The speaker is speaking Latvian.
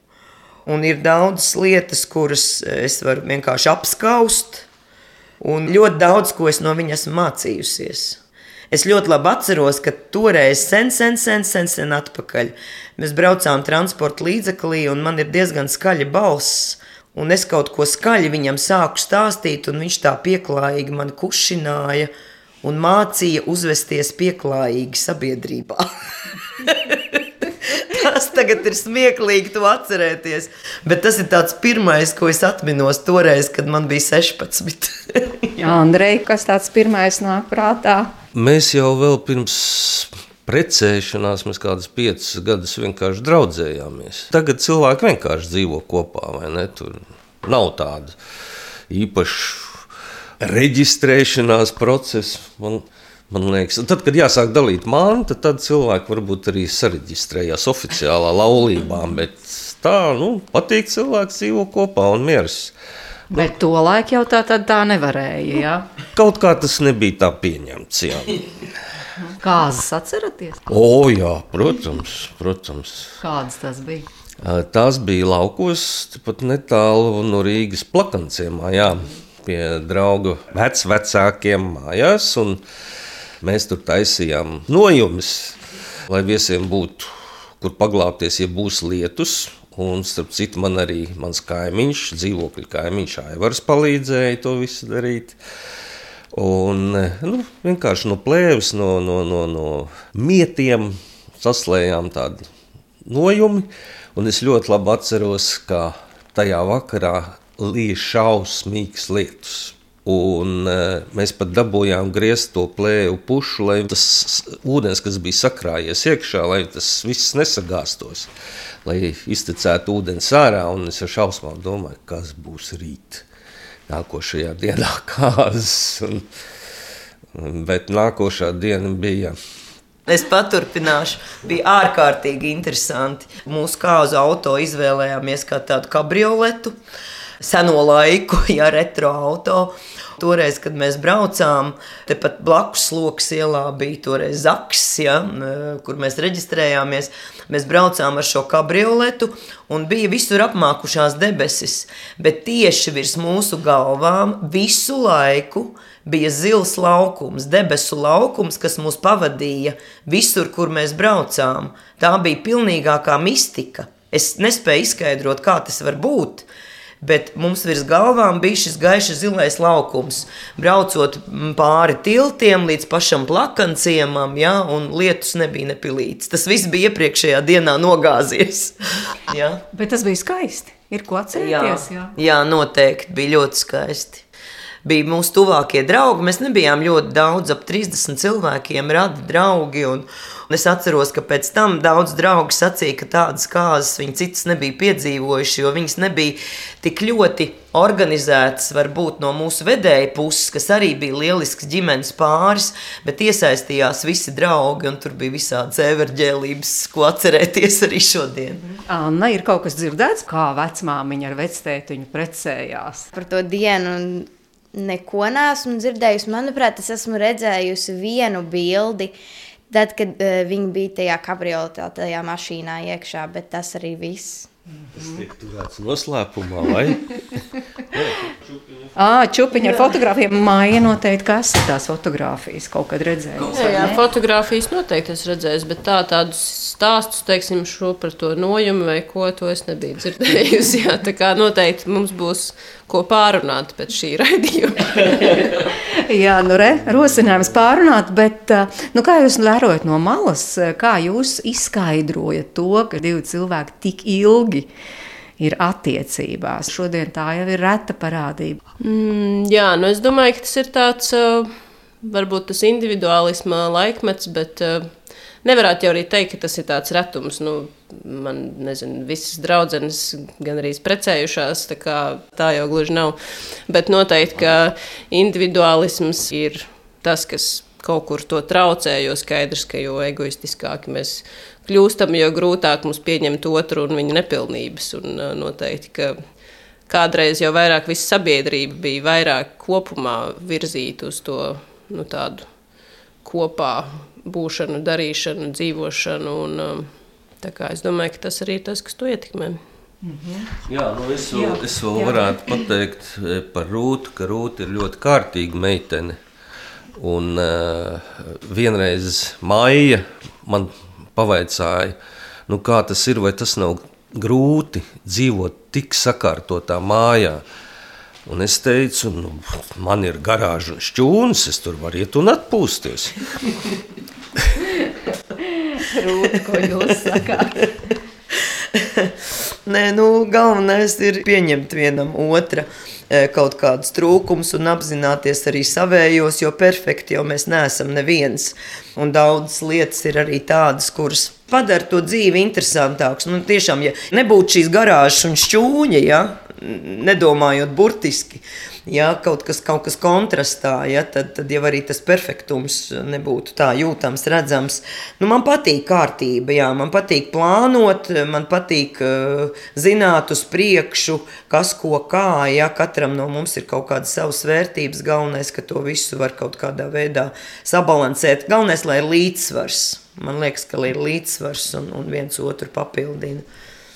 Un ir daudzas lietas, kuras es varu vienkārši apskaust, un ļoti daudz ko es no viņa esmu mācījusies. Es ļoti labi atceros, ka toreiz, sen, sen, sen, sen, sen atpakaļ, mēs braucām transporta līdzeklī, un man ir diezgan skaļa balss un es kaut ko skaļi viņam sāku stāstīt, un viņš tā pieklājīgi man kušināja un mācīja uzvesties pieklājīgi sabiedrībā. tas tagad ir smieklīgi to atcerēties, bet tas ir tāds pirmais, ko es atminos toreiz, kad man bija 16. Jā, Andrej, kas tāds pirmais nāk prātā? Mēs jau vēl pirms precēšanās mēs kādus piecus gadus vienkārši draudzējāmies. Tagad cilvēki vienkārši dzīvo kopā, vai ne? Tur nav tāda īpaša reģistrēšanās procesa. Man, man liekas, tad, kad jāsāk dalīt mantu, tad cilvēki varbūt arī sareģistrējās oficiālā laulībā, bet tā, nu, patīk cilvēks dzīvo kopā un miers. Bet to laiku jau tā, tā, nevarēja. Ja? Kaut kā tas nebija tā pieņemts. Jā. Kāzas atceraties? O, jā, protams, protams. Kādas tas bija? Tās bija laukos, pat netālu no Rīgas plakanciemā, jā, pie draugu vecvecākiem mājās. Mēs tur taisījām nojumus, lai viesiem būtu kur paglāpties, ja būs lietus. Un, starp citu, man arī mans kaimiņš, dzīvokļa kaimiņš, Aivars palīdzēja to visu darīt. Un, nu, vienkārši no plēves, no, no, no, no mietiem saslējām tādu nojumu. Un es ļoti labi atceros, ka tajā vakarā līja šausmīgs lietus. Un, uh, mēs pat dabūjām griezt to plēvu pušu, lai tas ūdens, kas bija sakrājies iekšā, lai tas viss nesagāstos, lai iztecētu ūdens ārā. Un es ar šausmām domāju, kas būs rīt, nākošajā dienā kāzas. Un, bet nākošā diena bija Es paturpināšu. Bija ārkārtīgi interesanti. Mūsu kāzu auto izvēlējāmies kā tādu kabrioletu, seno laiku, ja retro auto. Toreiz, kad mēs braucām, tepat blakus sloks ielā bija toreiz Zaks, ja, kur mēs reģistrējāmies. Mēs braucām ar šo kabrioletu un bija visur apmākušās debesis, bet tieši virs mūsu galvām visu laiku bija zils laukums, debesu laukums, kas mūs pavadīja visur, kur mēs braucām. Tā bija pilnīgākā mistika. Es nespēju izskaidrot, kā tas var būt. Bet mums virs galvām bija šis gaišs zilais laukums. Braucot pāri tiltiem līdz pašam plakanciemam, ja, un lietus nebija nepilīts. Tas viss bija iepriekšējā dienā nogāzies. ja. Bet tas bija skaisti. Ir ko atcerēties? Jā, jā. jā noteikti bija ļoti skaisti bija mūsu tuvākie draugi. Mēs nebijām ļoti daudz, ap 30 cilvēkiem, radi draugi. Un, un es atceros, ka pēc tam daudz draugu sacīja, ka tādas kārtas viņi citas nebija piedzīvojuši, jo viņas nebija tik ļoti organizētas, varbūt no mūsu vedēja puses, kas arī bija lielisks ģimenes pāris, bet iesaistījās visi draugi, un tur bija visādas everģēlības, ko atcerēties arī šodien. Anna, ir kaut kas dzirdēts, kā vecmāmiņa ar vectētiņu precējās? Par to dienu neko neesmu dzirdējusi. Manuprāt, es esmu redzējusi vienu bildi. Tad, kad uh, viņi bija tajā kabrioletā, tajā mašīnā iekšā, bet tas arī viss. Tas tiek turēts noslēpumā, vai? À, čupiņa ar fotogrāfiem. Māja noteikti, kas ir tās fotogrāfijas, kaut kad redzējusi. Jā, jā fotogrāfijas noteikti es redzēju, bet tā, tādus stāstus, teiksim, šo par to nojumu vai ko, to es nebiju dzirdējusi. Jā, tā kā noteikti mums būs ko pārunāt pēc šī raidījuma. jā, nu re, rosinājums pārunāt, bet nu, kā jūs vērojat no malas, kā jūs izskaidrojat to, ka divi cilvēki tik ilgi ir attiecībās. Šodien tā jau ir reta parādība. Mm, jā, nu es domāju, ka tas ir tāds varbūt tas individuālisma laikmets, bet nevarētu jau arī teikt, ka tas ir tāds retums. Nu, man, nezinu, visas draudzenes gan arī precējušās, tā, kā, tā jau gluži nav. Bet noteikti, ka individuālisms ir tas, kas kaut kur to traucē, jo skaidrs, ka jo egoistiskāki mēs kļūstam, jo grūtāk mums pieņemt otru un viņa nepilnības. Un noteikti, ka kādreiz jau vairāk visa sabiedrība bija vairāk kopumā virzīta uz to nu, tādu kopā būšanu, darīšanu, dzīvošanu. Un, es domāju, ka tas arī ir tas, kas to ietekmē. -hmm. Jā, nu es vēl, Jā. es vēl Jā. varētu pateikt par Rūtu, ka Rūta ir ļoti kārtīga meitene. Un uh, vienreiz māja man pavaicāja, nu, kā tas ir, vai tas nav grūti dzīvot tik sakārtotā mājā. Un es teicu, nu, man ir garāža un šķūnis, es tur varu iet un atpūsties. Rūta, ko jūs sakāt? Nē, nu, galvenais ir pieņemt vienam otru E, kaut kādus trūkumus un apzināties arī savējos, jo perfekti jau mēs neesam neviens. Un daudzas lietas ir arī tādas, kuras padara to dzīvi interesantāku. Nu, tiešām, ja nebūtu šīs garāžas un šķūņa, ja, nedomājot burtiski, ja kaut kas, kaut kas kontrastā, ja, tad, tad jau arī tas perfektums nebūtu tā jūtams, redzams. Nu, man patīk kārtība, jā, man patīk plānot, man patīk uh, zināt uz priekšu, kas ko kā. Ja katram no mums ir kaut kādas savas vērtības, galvenais, ka to visu var kaut kādā veidā sabalansēt. Galvenais, lai ir līdzsvars. Man liekas, ka ir līdzsvars un, un viens otru papildina.